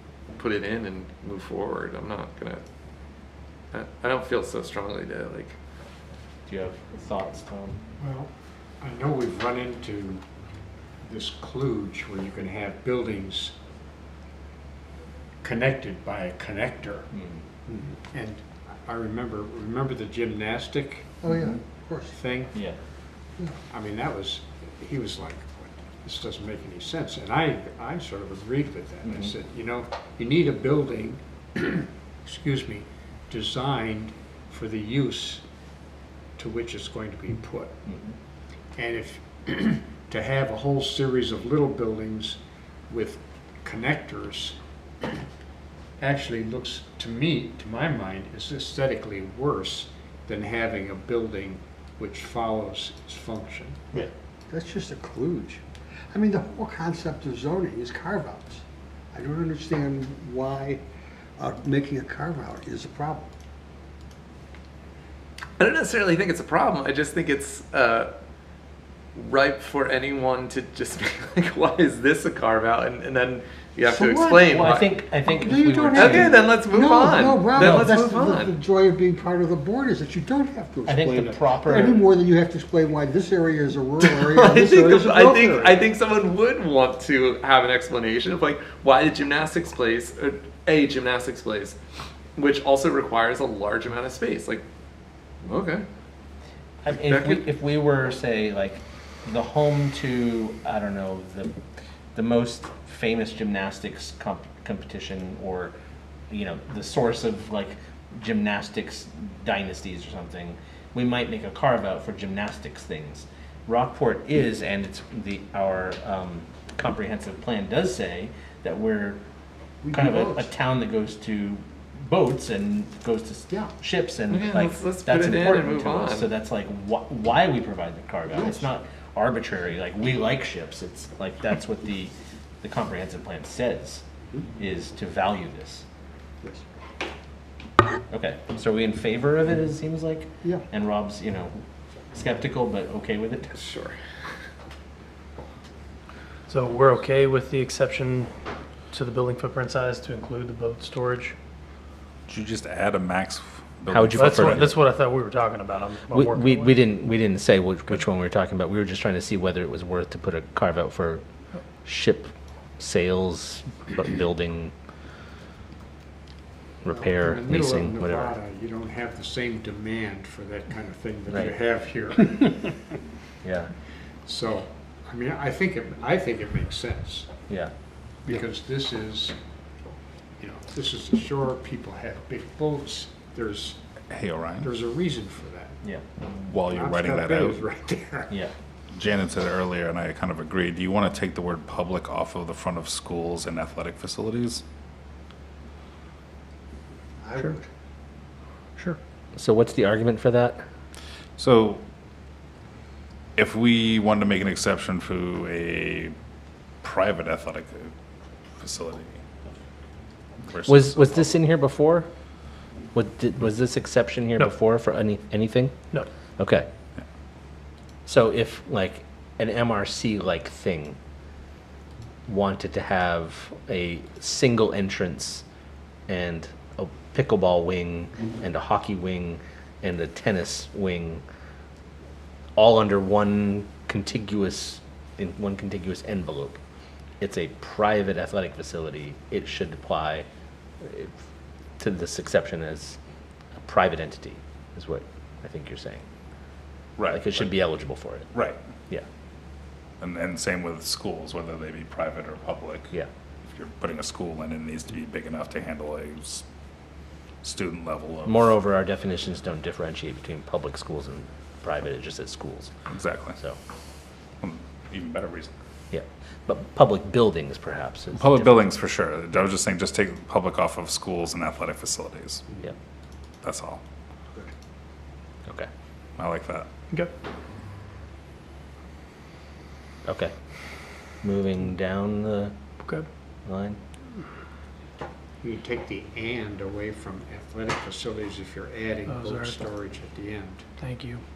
put it in and move forward. I'm not gonna. I, I don't feel so strongly to like. do you have thoughts, Tom? Well, I know we've run into this kludge where you can have buildings connected by a connector. Hmm. And I remember, remember the gymnastic Oh, yeah, of course. thing? Yeah. I mean, that was, he was like, "What? this doesn't make any sense. And I, I sort of agreed with that. I Mm-hmm. Mhm. said, you know, you need a building, excuse me, designed for the use to which it's going to be put. Hmm. And if, to have a whole series of little buildings with connectors actually looks, to me, to my mind, is aesthetically worse than having a building which follows its function. Yeah. That's just a kludge. I mean, the whole concept of zoning is carve-outs. I don't understand why uh, making a carve-out is a problem. I don't necessarily think it's a problem. I just think it's uh, ripe for anyone to just be like, "Why is this a carve out?" And, and then you have So to what? explain. Well, I why. think I think if No, you we were don't to- have Okay, then let's move No, on. No, Rob, then let's that's move the- on. The joy of being part of the board is that you don't have to I think explain the it. proper- Any more than you have to explain why this area is a rural area and I this area think, is a I growth think area. I think someone would want to have an explanation of like why the gymnastics place or a gymnastics place, which also requires a large amount of space. Like, okay, I mean, if we, Beckett? if we were say like the home to I don't know the the most famous gymnastics comp- competition or you know the source of like gymnastics dynasties or something, we might make a carve out for gymnastics things. Rockport is, and it's the our um, comprehensive plan does say that we're We kind do of a, a boats. town that goes to boats and goes to s- Yeah. ships and Yeah, like let's- let's put that's it in and important move to us. on. So that's like wh- why we provide the carve out. It's Yes. not arbitrary. Like we like ships. It's like that's what the the comprehensive plan says Mm-hmm. is to value this. Yes. Okay, so are we in favor of it? It seems like. Yeah. And Rob's you know skeptical but okay with it. sure. So we're okay with the exception to the building footprint size to include the boat storage? Should you just add a max? How would you That's prefer what, it? that's what I thought we were talking about. I'm- I'm We, working we, away. we didn't we didn't say which, which one we were talking about. We were just trying to see whether it was worth to put a carve out for ship sales, bu- building, repair, In the middle of leasing, whatever. Nevada, You don't have the same demand for that kind of thing that you Right. have here. Yeah, So, I mean, I think, it I think it makes sense, yeah. because this is, you know, this is the shore, people have big boats, there's, Hey, Orion, there's a reason for that. Yeah, while you're writing Oxcart that Bay out, is right there. yeah. Janet said earlier, and I kind of agree, do you want to take the word public off of the front of schools and athletic facilities? I would. Sure. So what's the argument for that? So, if we wanted to make an exception for a private athletic facility, versus- Was was this in here before? Was did, was this exception here No. before for any anything? No, Okay. So if like an MRC like thing wanted to have a single entrance and a pickleball wing and a hockey wing and a tennis wing all under one contiguous in one contiguous envelope. It's a private athletic facility. It should apply eh, to this exception as a private entity is what I think you're saying. right, Like it should be eligible for it. right, Yeah, and and same with schools, whether they be private or public. yeah, if you're putting a school in, it needs to be big enough to handle a s- student level of. Moreover, our definitions don't differentiate between public schools and private, it just says schools, Exactly. so, Hmm, Even better reason. yeah. But public buildings perhaps is. Public different. buildings for sure. I was just saying, just take public off of schools and athletic facilities. That's all. Yeah, okay, I like that. okay. okay. Moving down the Okay. line, You take the "and" away from athletic facilities if you're adding Oh, boat sorry. storage at the end. Thank you.